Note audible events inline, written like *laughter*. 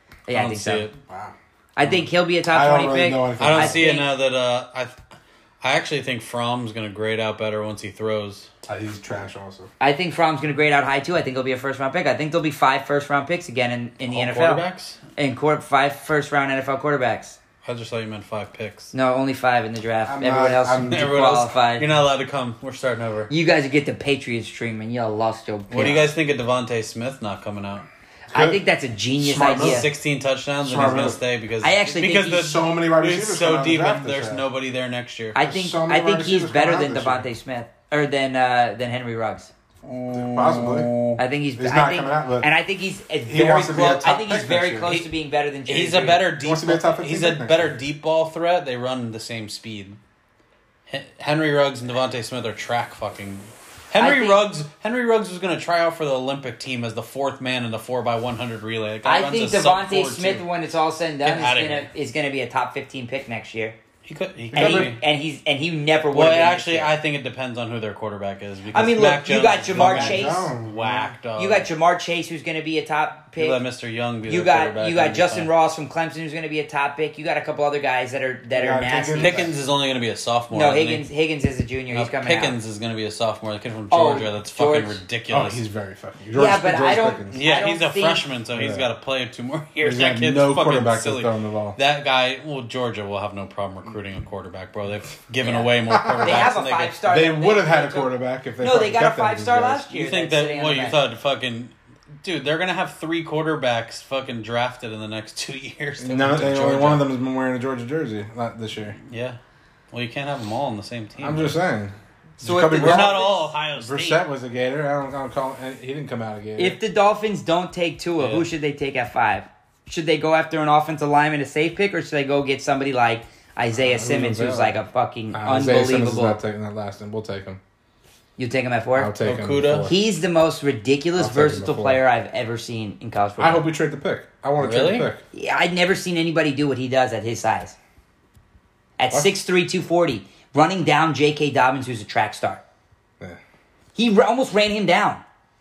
yeah, I, don't think see so. it. Wow. I think he'll be a top I don't twenty really pick. know anything. I don't I see think- it now that uh, I. I actually think Fromm's gonna grade out better once he throws. Uh, he's trash. Also, I think Fromm's gonna grade out high too. I think he'll be a first round pick. I think there'll be five first round picks again in, in the All NFL. quarterbacks. And quarter, five first round NFL quarterbacks. I just thought you meant five *laughs* picks. No, only five in the draft. I'm Everyone not- else I'm- is *laughs* Everyone else, qualified. you're not allowed to come. We're starting over. you guys get the Patriots dream and y'all lost your. What do you guys think of Devonte Smith not coming out? I think that's a genius Smart move. idea. 16 Smart touchdowns and he's going move. to stay because I actually think because he's- the so many wide receivers. it's coming out so of the deep draft and this there's year. nobody there next year. I There's think so many I wide think he's receivers better coming than out Devontae this Smith or than uh, than Henry Ruggs. possibly. I think he's, He's I not think, coming out, but- and I think he's uh, very wants to be a close. I top think he's pick very next year. close He- to being better than Jerry. he's a Judy. better deep. wants to be a top 15 he's a pick next better year. deep ball threat. They run the same speed. Hen- Henry Ruggs and Devontae Smith are track fucking. Henry think- Ruggs. Henry Ruggs was going to try out for the Olympic team as the fourth man in the four x one hundred relay. That guy I runs think a sub Devontae four, Smith, too. when it's all said and Get done, is outta gonna here. is gonna be a top fifteen pick next year. He could. He could And, be. he, and he's and he never would. well, have been this actually, year. I think it depends on who their quarterback is. Because I mean, Mac look, you Jones got is Jamar fucking Chase. whacked up. you got Jamar Chase, who's gonna be a top You pick. let Mr. Young be You their got quarterback, you that'd got be Justin fine. Ross from Clemson, who's gonna be a top pick. You got a couple other guys that are that You are got nasty. Pickens. Pickens is only going to be a sophomore. No, isn't he? Higgins Higgins is a junior. No, He's coming out. Pickens is going to be a sophomore. The kid from Oh, Georgia. that's George. fucking Oh, ridiculous. he's very fucking. Yeah, but I don't- I yeah, don't he's a think- freshman, so he's Yeah. got to play two more years. *laughs* He's That got kid's no fucking quarterback that's silly. throwing the ball. That guy. Well, Georgia will have no problem recruiting a quarterback, bro. They've given away more quarterbacks. *laughs* They have than a could- five star. They would have had a quarterback if they. No, they fucking got a kept them five star these guys. last year. You think that's that? sitting on Well, the you bench. thought fucking. Dude, they're gonna have three quarterbacks fucking drafted in the next *laughs* two years. that None went of, to and only Georgia. one of them has been wearing a Georgia jersey not this year. Yeah. Well, you can't have them all on the same team. I'm just saying. So if Jacoby the We're Brissett- not all Ohio State. Brissett was a Gator. I don't, I don't call. eh, He didn't come out a Gator. If the Dolphins don't take Tua, Yeah. who should they take at five? Should they go after an offensive lineman, a safe pick, or should they go get somebody like Isaiah Simmons, who's available? like a fucking uh, Isaiah Simmons is unbelievable? not taking that last, and we'll take him. you take him at four. I'll take him. Okuda? before. He's the most ridiculous, I'll take him at versatile four. player I've ever seen in college football. I hope we trade the pick. I want to Really? trade the pick. Yeah, I'd never seen anybody do what he does at his size. At six three, two forty, running down J.K. Dobbins, who's a track star. Yeah. He r- almost ran him down.